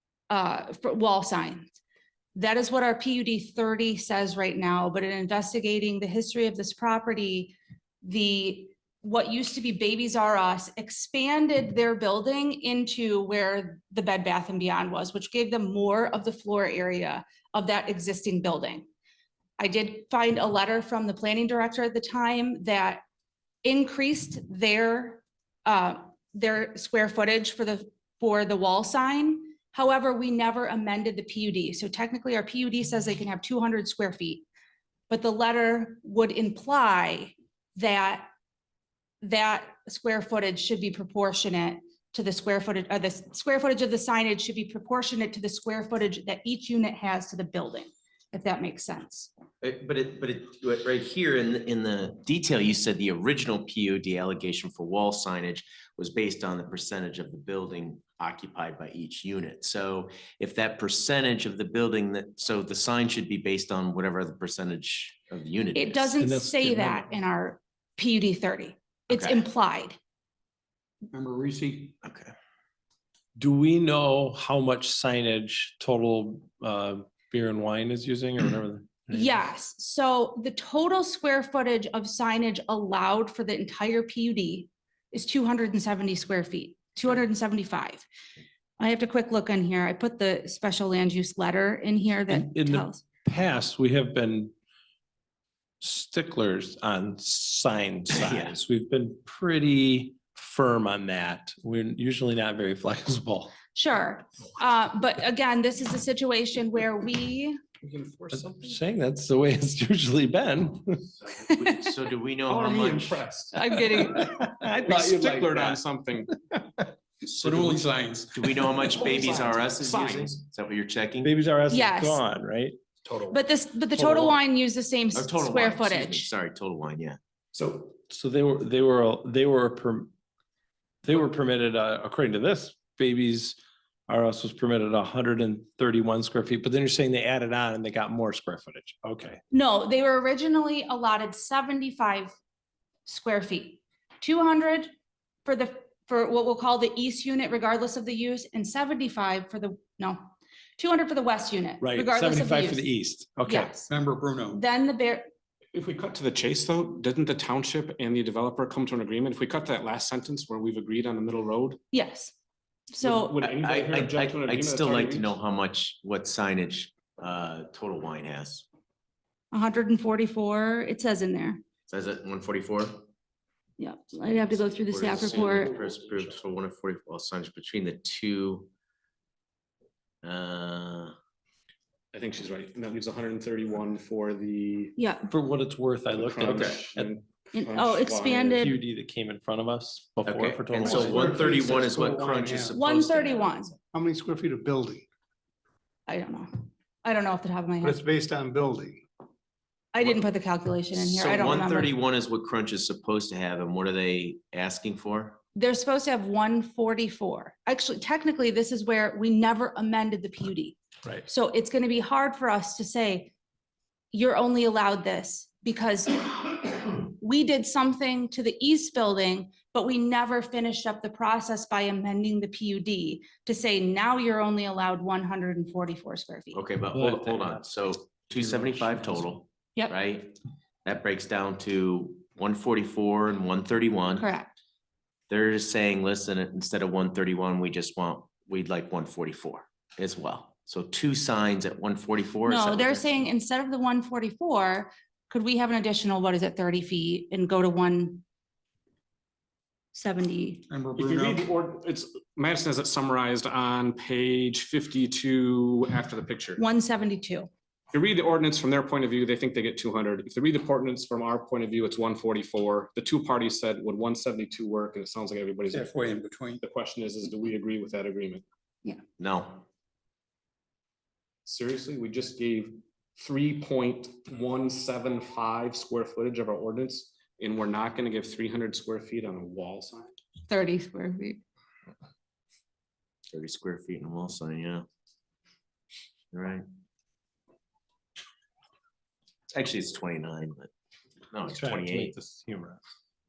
uh, for wall signs. That is what our PUD thirty says right now, but in investigating the history of this property, the, what used to be Babies R Us expanded their building into where the Bed Bath and Beyond was, which gave them more of the floor area of that existing building. I did find a letter from the planning director at the time that increased their, uh, their square footage for the, for the wall sign. However, we never amended the PUD. So technically, our PUD says they can have two hundred square feet. But the letter would imply that that square footage should be proportionate to the square footage, or the s- square footage of the signage should be proportionate to the square footage that each unit has to the building, if that makes sense. Uh, But it, but it, but right here in, the- in the detail, you said the original POD allegation for wall signage was based on the percentage of the building occupied by each unit. So if that percentage of the building that, so the sign should be based on whatever the percentage of the unit. It is. doesn't that's say good, yeah. that in our PUD thirty. It's Okay. implied. Member Reese, Okay. Do we know how much signage total uh, beer and wine is using or whatever? the- Yes, so the total square footage of signage allowed for the entire PUD is two hundred and seventy square feet, two hundred and seventy-five. I have to quick look on here. I put the special land use letter in here that In- in the- tells. Past, we have been sticklers on sign Yeah. size. We've been pretty firm on that. We're usually not very flexible. Sure, uh, but again, this is a situation where we, we can force I'm something. Saying that's the way it's usually been. We- So do we know How how are you much? impressed? I'm getting, I We thought you'd like sticklered on that. something, so do but only we- signs. Do we know how much Only Babies signs. R Us is using? Signs. Is that what you're checking? Babies R Us is Yes. gone, right? Total. but this, but the Total total wine. wine used the same Or s- total square wine, excuse me. footage. Sorry, total wine, yeah. So So they were, they were, they were, per- they were permitted, uh, according to this, babies R Us was permitted hundred and thirty-one square feet, but then you're saying they added on and they got more square footage. Okay. No, they were originally allotted seventy-five square feet. Two hundred for the, for what we'll call the east unit regardless of the use and seventy-five for the, no, two hundred for the west unit. Right, regardless of seventy-five for the use. east. Okay. Yes. member Bruno, Then the bear, If we cut to the chase, though, didn't the township and the developer come to an agreement? If we cut to that last sentence where we've agreed on the middle road? would- yes. So would I, anybody here I- I- object to an I'd- I'd agreement still that's already like to reached? know how much, what signage, uh, Total Wine has. hundred and forty-four, it says in there. Says it one forty-four? Yep, I'd have to go through the staff report. approved for one of forty, well, signage between the two. Uh, I think she's right. And that leaves hundred and thirty-one for the. Yeah, For what it's worth, I looked at the crunch at and- and- Punch oh, wire. the expanded, PUD that came in front of us before okay, for total. and so wine. one thirty-one is what Total wine, Crunch yeah. is supposed to. one thirty-one, How many square feet of building? I don't know. I don't know off the top of my But it's head. based on building. I didn't put the calculation in here, I So don't one remember. thirty-one is what Crunch is supposed to have, and what are they asking for? they're supposed to have one forty-four. Actually, technically, this is where we never amended the PUD. Right. So it's gonna be hard for us to say, you're only allowed this because we did something to the east building, but we never finished up the process by amending the PUD to say now you're only allowed one hundred and forty-four square feet. Okay, but Well, hold, hold on, so two seventy-five total. Yep. Right? That breaks down to one forty-four and one thirty-one. Correct. They're just saying, listen, instead of one thirty-one, we just want, we'd like one forty-four as well. So two signs at one forty-four. No, they're saying instead of the one forty-four, could we have an additional, what is it, thirty feet and go to one seventy? member If you read the Bruno, ord, it's, Madison has it summarized on page fifty-two after the picture. If 172. you read the ordinance from their point of view, they think they get two hundred. If you read the ordinance from our point of view, it's one forty-four. The two parties said, would one seventy-two work? And it sounds like everybody's. halfway in between. The question is, is do we agree with that agreement? No, Seriously, we just gave three point one seven five square footage of our ordinance, and we're not gonna give three hundred square feet on a wall sign? 30 square feet. thirty square feet and wall sign, yeah. You're Right. Actually, it's twenty-nine, but no, it's Trying to make twenty-eight. this humorous.